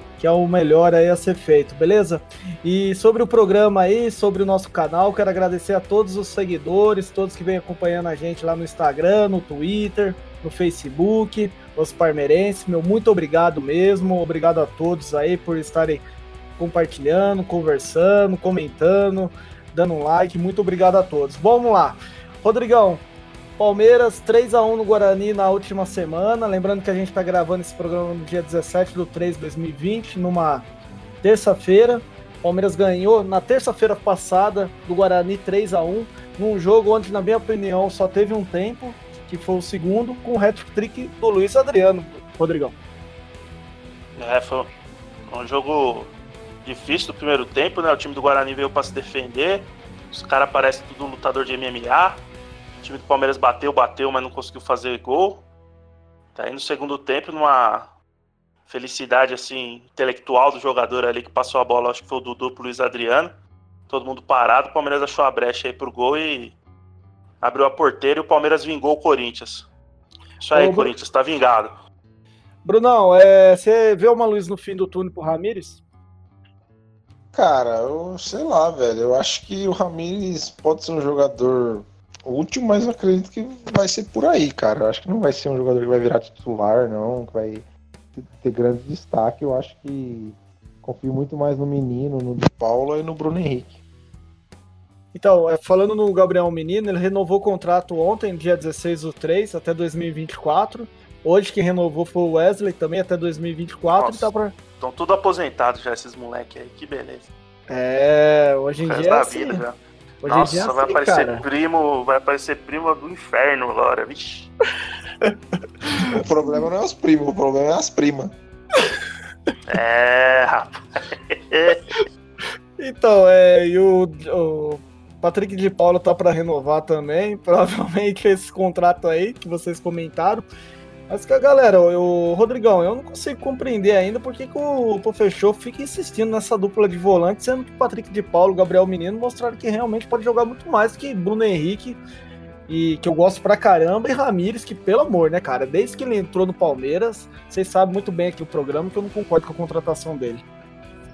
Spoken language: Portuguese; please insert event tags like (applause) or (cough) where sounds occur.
que é o melhor aí a ser feito, beleza? E sobre o programa aí, sobre o nosso canal, quero agradecer a todos os seguidores, todos que vêm acompanhando a gente lá no Instagram, no Twitter, no Facebook, os parmeirenses. Meu muito obrigado mesmo. Obrigado a todos aí por estarem compartilhando, conversando, comentando, dando um like. Muito obrigado a todos. Vamos lá. Rodrigão, Palmeiras 3 a 1 no Guarani na última semana. Lembrando que a gente está gravando esse programa no dia 17 do 3 de 2020, numa terça-feira. Palmeiras ganhou na terça-feira passada do Guarani 3 a 1 num jogo onde, na minha opinião, só teve um tempo que foi o segundo, com o hat-trick do Luiz Adriano, Rodrigão. É, foi um jogo difícil do primeiro tempo, né? O time do Guarani veio para se defender, os caras parecem tudo lutador de MMA. O time do Palmeiras bateu, bateu, mas não conseguiu fazer gol. Tá aí no segundo tempo, numa felicidade assim intelectual do jogador ali que passou a bola, acho que foi o Dudu pro Luiz Adriano. Todo mundo parado, o Palmeiras achou a brecha aí pro gol e abriu a porteira e o Palmeiras vingou o Corinthians. Isso aí, Ô, Corinthians, tá vingado. Brunão, é, você vê uma luz no fim do túnel pro Ramires? Cara, eu sei lá, velho. Eu acho que o Ramires pode ser um jogador útil, mas eu acredito que vai ser por aí, cara. Eu acho que não vai ser um jogador que vai virar titular, não, que vai ter grande destaque. Eu acho que confio muito mais no menino, no de Paula e no Bruno Henrique. Então, é, falando no Gabriel Menino, ele renovou o contrato ontem, dia 16 do 3, até 2024. Hoje quem renovou foi o Wesley, também até 2024. Nossa, tá pra... Estão tudo aposentados já, esses moleques aí, que beleza. É, hoje em dia é assim. Vida, já. Hoje Nossa, dia é vai assim, aparecer cara. primo, vai aparecer primo do inferno agora, vixi. (laughs) o problema não é os primos, o problema é as primas. É, rapaz. então, é, e o, o Patrick de Paula tá para renovar também, (laughs) provavelmente esse contrato aí que vocês comentaram. Mas que a galera, o Rodrigão, eu não consigo compreender ainda porque que o Fechou fica insistindo nessa dupla de volante, sendo que o Patrick de Paulo, Gabriel Menino mostraram que realmente pode jogar muito mais que Bruno Henrique, e que eu gosto pra caramba, e Ramires, que pelo amor, né, cara, desde que ele entrou no Palmeiras, vocês sabem muito bem aqui o programa que eu não concordo com a contratação dele.